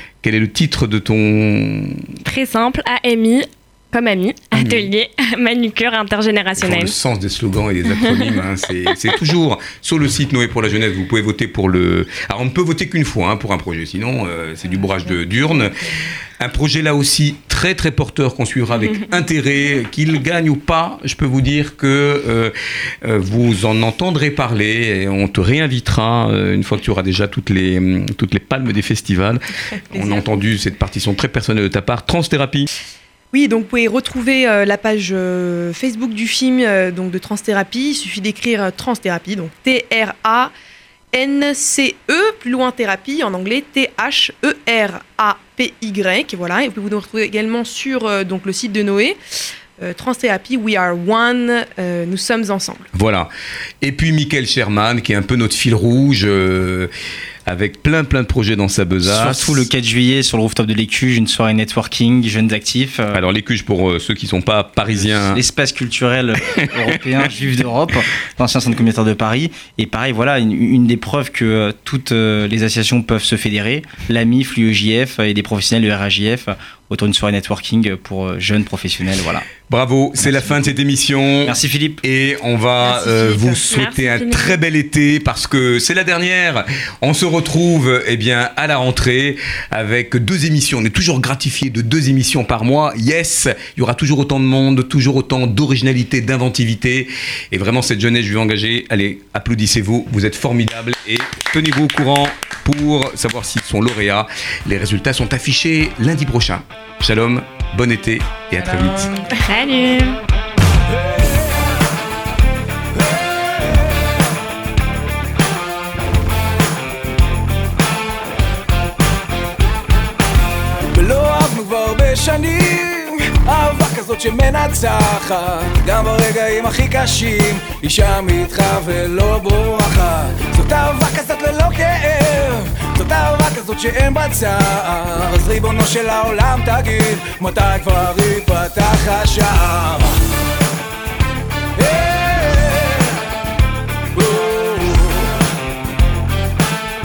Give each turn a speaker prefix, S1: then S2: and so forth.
S1: quel est le titre de ton...
S2: Très simple, AMI, comme ami, atelier, manucure intergénérationnel.
S1: Le sens des slogans et des acronymes, hein, c'est toujours sur le site Noé pour la jeunesse. Vous pouvez voter pour le. Alors on ne peut voter qu'une fois hein, pour un projet, sinon euh, c'est du bourrage d'urne. Un projet là aussi très très porteur qu'on suivra avec intérêt, qu'il gagne ou pas. Je peux vous dire que euh, euh, vous en entendrez parler et on te réinvitera une fois que tu auras déjà toutes les toutes les palmes des festivals. On a entendu cette partition très personnelle de ta part. Transthérapie.
S3: Oui, donc vous pouvez retrouver euh, la page euh, Facebook du film euh, donc de Transthérapie. Il suffit d'écrire Transthérapie, donc T-R-A. N-C-E, plus loin thérapie, en anglais T-H-E-R-A-P-Y. Voilà, et vous pouvez vous retrouver également sur donc, le site de Noé. Transthérapie, We Are One, nous sommes ensemble.
S1: Voilà. Et puis Michael Sherman, qui est un peu notre fil rouge. Euh, avec plein plein de projets dans sa besace.
S4: Surtout le 4 juillet sur le rooftop de l'Écuge, une soirée networking, jeunes actifs.
S1: Alors l'Écuge pour euh, ceux qui sont pas parisiens.
S4: L'espace culturel européen juif d'Europe, l'ancien centre communautaire de Paris. Et pareil, voilà, une, une des preuves que euh, toutes euh, les associations peuvent se fédérer. L'AMIF, l'UEJF et des professionnels du RAJF autour d'une soirée networking pour jeunes professionnels. Voilà.
S1: Bravo, c'est la fin de cette émission.
S4: Merci Philippe.
S1: Et on va euh, vous souhaiter
S2: Merci,
S1: un
S2: Philippe.
S1: très bel été parce que c'est la dernière. On se retrouve eh bien à la rentrée avec deux émissions. On est toujours gratifié de deux émissions par mois. Yes, il y aura toujours autant de monde, toujours autant d'originalité, d'inventivité. Et vraiment cette jeunesse, je vais engager. Allez, applaudissez-vous. Vous êtes formidables et tenez-vous au courant pour savoir s'ils sont lauréats. Les résultats sont affichés lundi prochain. Shalom, bon été et à très vite.
S2: Salut
S5: זאת שמנצחת. גם ברגעים הכי קשים היא שם איתך ולא בורחת. זאת אהבה כזאת ללא כאב. זאת אהבה כזאת שאין בה צער. אז ריבונו של העולם תגיד מתי כבר ייפתח השער?